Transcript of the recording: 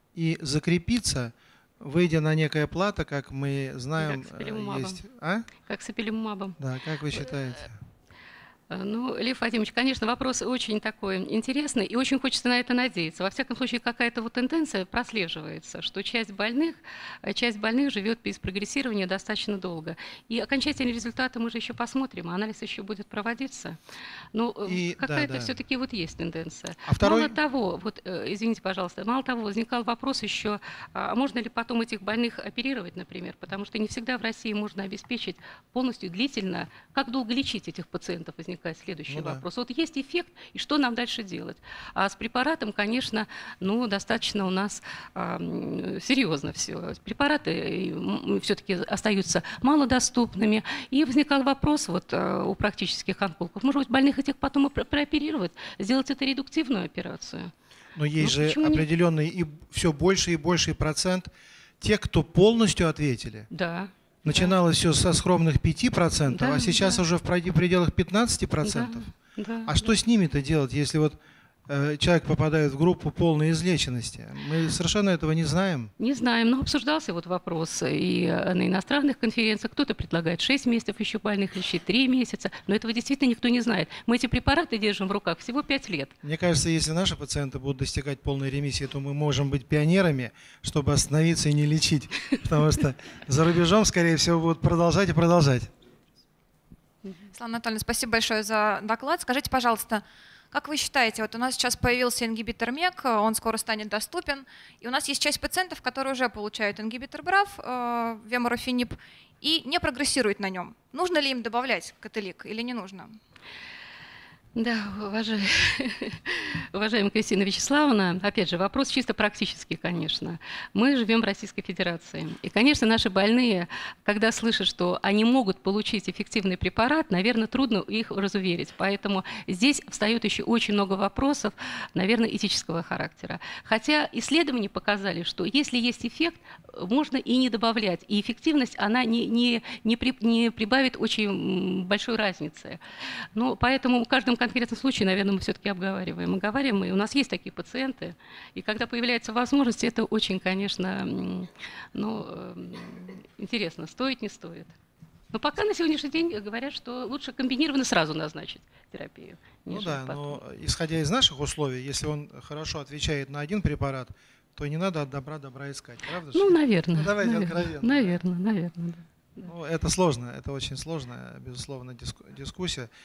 и закрепиться, выйдя на некая плата, как мы знаем, как с есть... А? Как с эпилимумабом. Да, как вы считаете? Э, ну, Лев Вадимович, конечно, вопрос очень такой интересный, и очень хочется на это надеяться. Во всяком случае, какая-то вот тенденция прослеживается, что часть больных, э, часть больных живет без прогрессирования достаточно долго. И окончательные результаты мы же еще посмотрим, анализ еще будет проводиться. Но э, какая-то да, да. все-таки вот есть тенденция. А второй... Мало того, вот, извините, пожалуйста, мало того, возникал вопрос еще, а можно ли потом этих больных оперировать, например, потому что не всегда в России можно обеспечить полностью длительно, как долго лечить этих пациентов, возникает возникает следующий ну, вопрос. Да. Вот есть эффект, и что нам дальше делать? А с препаратом, конечно, ну, достаточно у нас э, серьезно все. Препараты все-таки остаются малодоступными. И возникал вопрос вот, э, у практических онкологов, может быть, больных этих потом прооперировать, сделать это редуктивную операцию? Но есть ну, же определенный и все больше и больше процент тех, кто полностью ответили. Да. Начиналось да. все со скромных 5%, да, а сейчас да. уже в пределах 15%. Да, да, а что с ними-то делать, если вот человек попадает в группу полной излеченности. Мы совершенно этого не знаем. Не знаем, но обсуждался вот вопрос и на иностранных конференциях. Кто-то предлагает 6 месяцев еще больных лечить, 3 месяца, но этого действительно никто не знает. Мы эти препараты держим в руках всего 5 лет. Мне кажется, если наши пациенты будут достигать полной ремиссии, то мы можем быть пионерами, чтобы остановиться и не лечить, потому что за рубежом, скорее всего, будут продолжать и продолжать. Светлана Анатольевна, спасибо большое за доклад. Скажите, пожалуйста, как вы считаете, вот у нас сейчас появился ингибитор МЕК, он скоро станет доступен, и у нас есть часть пациентов, которые уже получают ингибитор БРАВ, э, веморофенип, и не прогрессируют на нем. Нужно ли им добавлять каталик или не нужно? Да, уважаемая, Кристина Вячеславовна, опять же, вопрос чисто практический, конечно. Мы живем в Российской Федерации. И, конечно, наши больные, когда слышат, что они могут получить эффективный препарат, наверное, трудно их разуверить. Поэтому здесь встает еще очень много вопросов, наверное, этического характера. Хотя исследования показали, что если есть эффект, можно и не добавлять. И эффективность, она не, не, не, при, не прибавит очень большой разницы. Но поэтому в каждом конкретном случае, наверное, мы все-таки обговариваем. Оговариваем, и у нас есть такие пациенты. И когда появляется возможность, это очень, конечно, ну, эм, интересно, стоит, не стоит. Но пока на сегодняшний день говорят, что лучше комбинированно сразу назначить терапию. Ну да, потом. но исходя из наших условий, если он хорошо отвечает на один препарат, то не надо от добра добра искать, правда? Ну, наверное. Ну, давайте наверное, откровенно. Наверное, наверное. Да. Ну, это сложно, это очень сложная, безусловно, дискуссия.